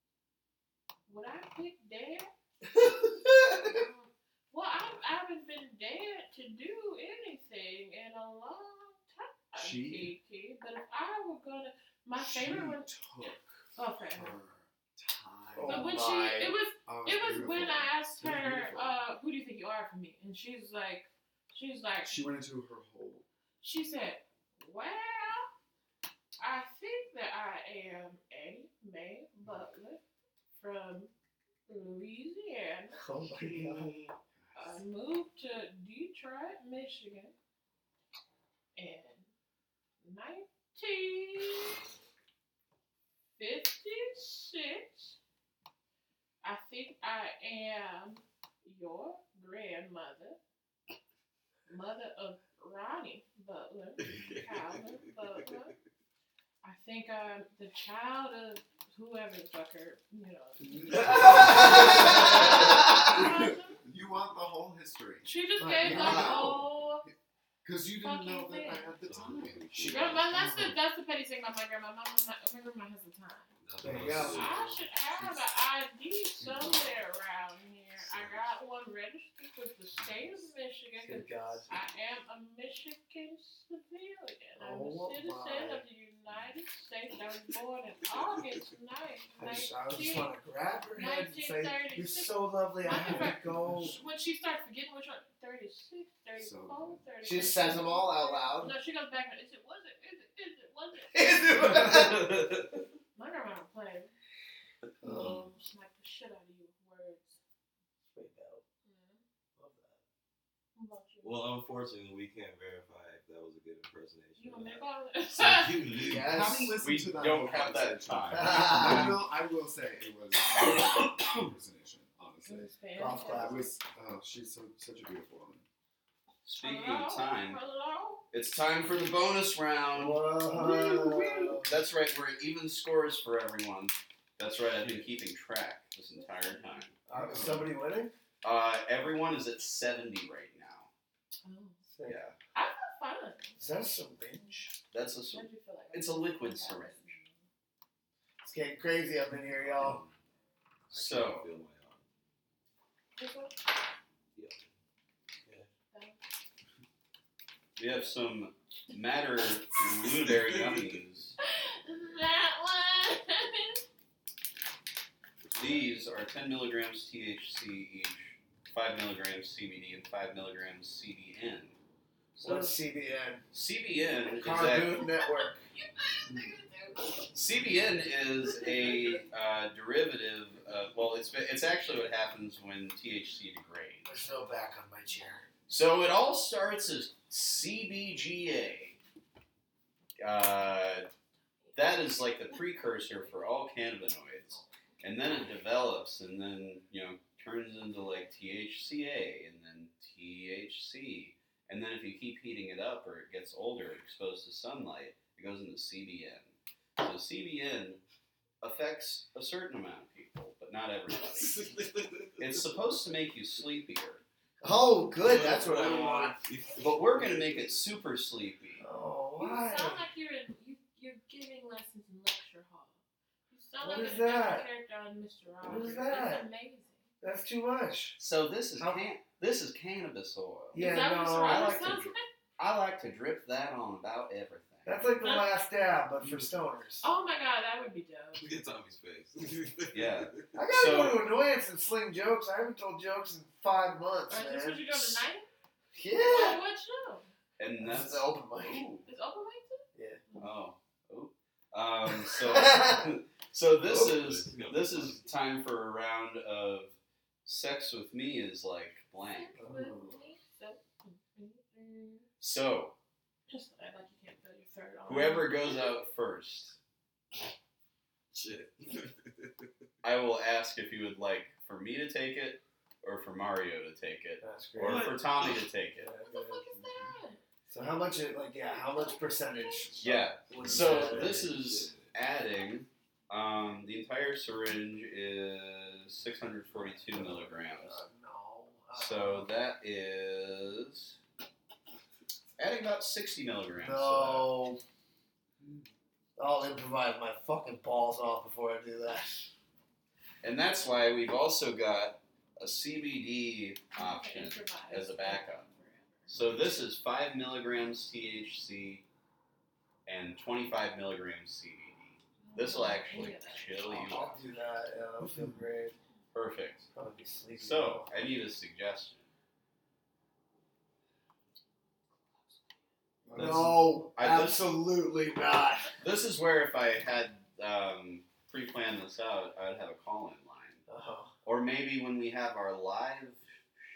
would I pick dare? well, I, I haven't been dared to do anything in a long time, She- Kiki. But if I were gonna, my favorite one She Oh, fair took enough. her time. Oh But when she, my. it was, Oh, it was beautiful. when I asked It was her, beautiful. uh, "Who do you think you are for me?" And she's like, she's like, She went into her whole. she said, "Well, I think that I am a May Butler from Louisiana. Oh, my God. I moved to Detroit, Michigan, in 1956. I think I am your grandmother, mother of Ronnie Butler, Calvin Butler. I think I'm the child of whoever the fucker, you know. You want the whole history. She just Like, gave like, wow. oh, Because you didn't Fucking know that I thing. had the time. she grandma. That's the that's the petty thing about my grandma. My grandma, my grandma has the time. Nothing There you else to go. do. I should have an ID somewhere around here. I got one registered with the state of Michigan. 'cause Good God. I am a Michigan civilian. I'm Oh, a citizen my. of the United States. I was born in August 9th, I just, I just want to grab her head and say, 1936. You're so lovely. I have to go. When she starts forgetting which one, 36, 34, 36. She just says them all out loud. No, she goes back and is it, was it, is it, is it, was it? My grandma don't play. Um, smack the shit out of you with words. What about you? well, unfortunately, we can't verify if that was a good impersonation. You or don't make all not. this. So you knew. Yes. Tommy we listened to that don't whole have that conversation. time. I will. I will say it was a impersonation. Honestly, It was Golf clap. that fantastic. was. Oh, she's so, such a beautiful woman. Speaking Hello? of time, Hello? it's time for the bonus round. Whoa. That's right, we're at even scores for everyone. That's right, I've been keeping track this entire time. Uh, is somebody winning? Uh, everyone is at 70 right now. Oh, Yeah. I feel fun. Is that some binge? That's a What syringe. did you feel like? It's a liquid syringe. It's getting crazy up in here, y'all. So, feel my arm. This one? we have some matter blueberry gummies. That one. These are 10 milligrams THC each, 5 milligrams CBD, and 5 milligrams CBN. So, What's CBN? CBN is that Carboon Network. CBN is a uh, derivative. Of, well, it's it's actually what happens when THC degrades. There's no back on my chair. So it all starts as CBGA. Uh, that is like the precursor for all cannabinoids, and then it develops, and then you know turns into like THCA, and then THC, And then if you keep heating it up or it gets older, exposed to sunlight, it goes into CBN. So CBN affects a certain amount of people, but not everybody. it's supposed to make you sleepier, Oh, good. That's what I want. but we're going to make it super sleepy. Oh, You why? sound like you're in, you, you're giving lessons in lecture hall. You sound What like is an that? character on Mr. Rogers. What is That's that? amazing. That's too much. So this is How- can- this is cannabis oil. Yeah, is that no, what Mr. I Rogers like to sounds dr- like? I like to drip that on about everything. That's like the last dab, but for stoners. Oh my god, that would be dope. Look at Tommy's face. Yeah. I gotta go to annoyance and sling jokes. I haven't told jokes in five months, Or is this what man. you're doing tonight? Yeah. Or what show? and This is that's the open mic. Ooh. Is open mic too? Oh. Oop. Um, so, so this is this is time for a round of sex with me is like blank. Sex Oh. with me, sex with me. So Just act like you can't feel your third arm. whoever goes out first, Shit. I will ask if you would like for me to take it, or for Mario to take it, That's great. or for Tommy to take Yeah, it. What the fuck is that? So how much? It, like, yeah, how much percentage? Yeah. would So you say? this is adding. Um, the entire syringe is 642 milligrams. Uh, no. Uh, So that is adding about 60 milligrams. So No. I'll improvise my fucking balls off before I do that. that- and that's why we've also got a CBD option. Improvise. as a backup. So this is 5 milligrams THC and 25 milligrams CBD. This will actually chill you I'll out. do that. Yeah, that'll feel great. Perfect. Probably be sleepy. So I need a suggestion. No, I just- absolutely not. This is where if I had um, pre-planned this out, I'd have a call-in line. Oh, Or maybe when we have our live